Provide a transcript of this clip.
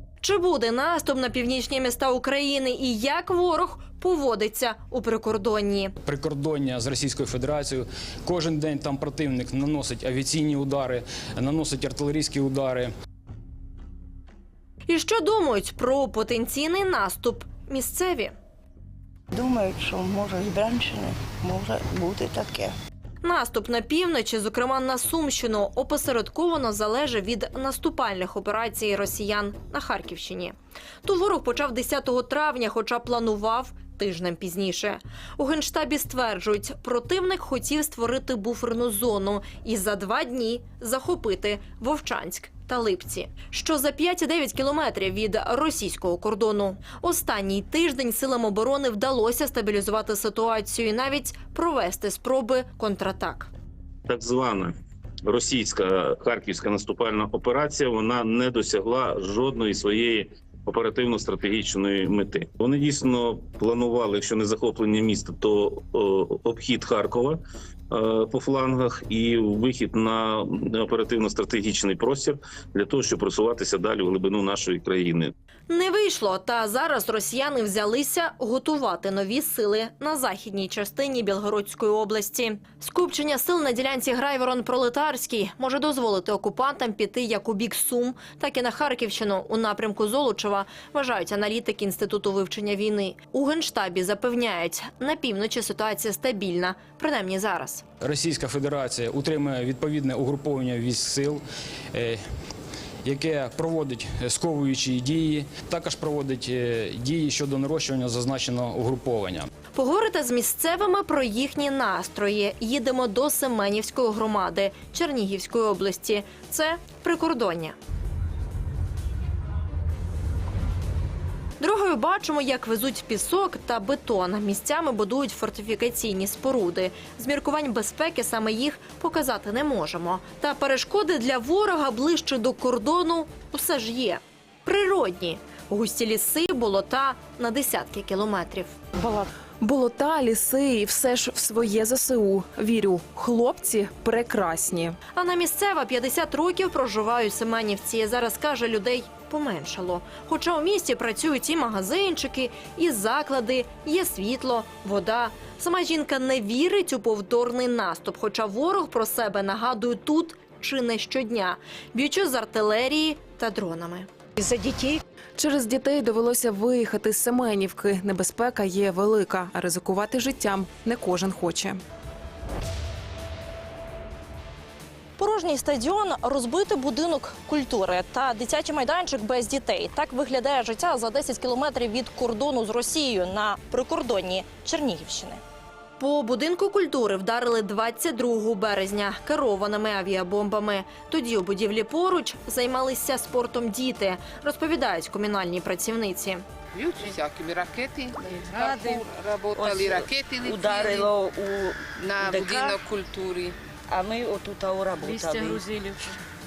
Чи буде наступ на північні міста України і як ворог поводиться у прикордонні? прикордоння з Російською Федерацією. Кожен день там противник наносить авіаційні удари, наносить артилерійські удари. І що думають про потенційний наступ місцеві? Думають, що може з Брянщини може бути таке. Наступ на півночі, зокрема на Сумщину, опосередковано залежить від наступальних операцій росіян на Харківщині. Ту ворог почав 10 травня, хоча планував тижнем пізніше. У генштабі стверджують, противник хотів створити буферну зону і за два дні захопити Вовчанськ та Липці, що за 5,9 кілометрів від російського кордону. Останній тиждень силам оборони вдалося стабілізувати ситуацію і навіть провести спроби контратак. Так звана російська харківська наступальна операція вона не досягла жодної своєї оперативно-стратегічної мети. Вони дійсно планували, якщо не захоплення міста, то о, обхід Харкова е, по флангах і вихід на оперативно-стратегічний простір для того, щоб просуватися далі в глибину нашої країни. Не вийшло, та зараз росіяни взялися готувати нові сили на західній частині Білгородської області. Скупчення сил на ділянці Грайворон-Пролетарський може дозволити окупантам піти як у бік Сум, так і на Харківщину у напрямку Золочева, вважають аналітики інституту вивчення війни. У генштабі запевняють, на півночі ситуація стабільна, принаймні зараз. Російська Федерація утримує відповідне угруповання військ сил. е, Яке проводить сковуючі дії, також проводить е, дії щодо нарощування зазначеного угруповання. Поговорити з місцевими про їхні настрої. Їдемо до Семенівської громади Чернігівської області. Це прикордоння. Дорогою бачимо, як везуть пісок та бетон. Місцями будують фортифікаційні споруди. З міркувань безпеки саме їх показати не можемо. Та перешкоди для ворога ближче до кордону усе ж є. Природні густі ліси, болота на десятки кілометрів. Болота, ліси і все ж в своє ЗСУ. Вірю, хлопці прекрасні. А на місцева 50 років проживає у Семенівці. Зараз каже, людей поменшало. Хоча у місті працюють і магазинчики, і заклади, є світло, вода. Сама жінка не вірить у повторний наступ, хоча ворог про себе нагадує тут чи не щодня, б'ючи з артилерії та дронами. За дітей Через дітей довелося виїхати з Семенівки. Небезпека є велика, а ризикувати життям не кожен хоче. Порожній стадіон, розбитий будинок культури та дитячий майданчик без дітей. Так виглядає життя за 10 кілометрів від кордону з Росією на прикордонні Чернігівщини. По будинку культури вдарили 22 березня керованими авіабомбами. Тоді у будівлі поруч займалися спортом діти, розповідають комунальні працівниці. Б'ють всякими ракети, Гради. таку ракети Ударило у на ДК. будинок культури. а ми отут работали.